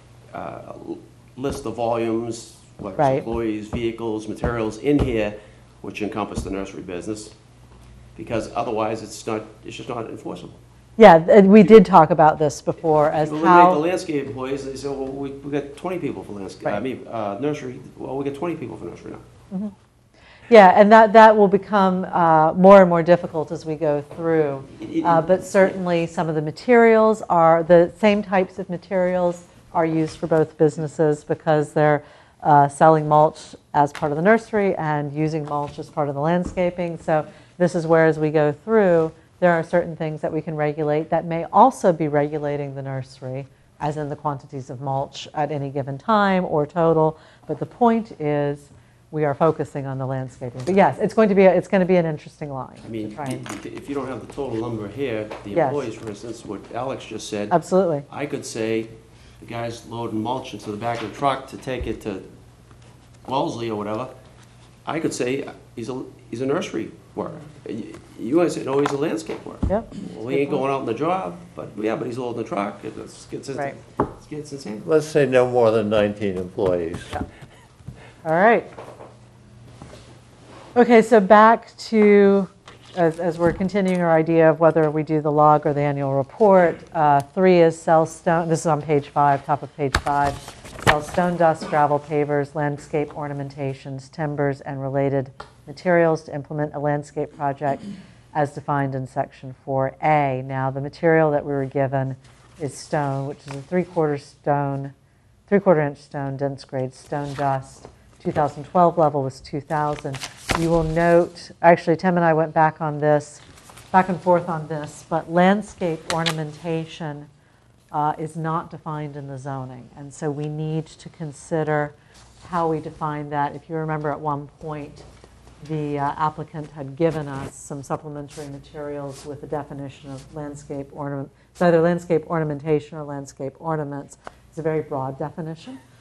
uh, l- list the volumes, whether Right. employees, vehicles, materials in here, which encompass the nursery business, because otherwise it's not, it's just not enforceable. Yeah, and we did talk about this before, as If you eliminate the how, landscape employees, they say, well, we, we got twenty people for landscape, I Right. mean, uh, nursery, well, we got twenty people for nursery now. Yeah, and that, that will become uh, more and more difficult as we go through. Uh, But certainly, some of the materials are, the same types of materials are used for both businesses because they're uh, selling mulch as part of the nursery and using mulch as part of the landscaping. So this is where, as we go through, there are certain things that we can regulate that may also be regulating the nursery, as in the quantities of mulch at any given time or total. But the point is, we are focusing on the landscaping. But yes, it's going to be, a- it's going to be an interesting line I to mean, try and, i- if you don't have the total number here, the Yes. employees, for instance, what Alex just said, absolutely. I could say, the guy's loading mulch into the back of the truck to take it to Wellesley or whatever. I could say, he's a, he's a nursery worker. Y- You might say, no, he's a landscape worker. Yep. Well, he ain't going out on the job, but, yeah, but he's loading the truck, it gets, gets, Right. it gets insane. Let's say no more than 19 employees. All right. Okay, so back to, as, as we're continuing our idea of whether we do the log or the annual report, uh, three is sell stone, this is on page five, top of page five. Sell stone dust, gravel pavers, landscape ornamentations, timbers, and related materials to implement a landscape project as defined in section 4A. Now, the material that we were given is stone, which is a three-quarter stone three-quarter inch stone, dense grade stone dust. 2012 level was 2,000. You will note, actually, Tim and I went back on this, back and forth on this, but landscape ornamentation uh, is not defined in the zoning. And so we need to consider how we define that. If you remember at one point, the uh, applicant had given us some supplementary materials with a definition of landscape ornament. It's either landscape ornamentation or landscape ornaments. It's a very broad definition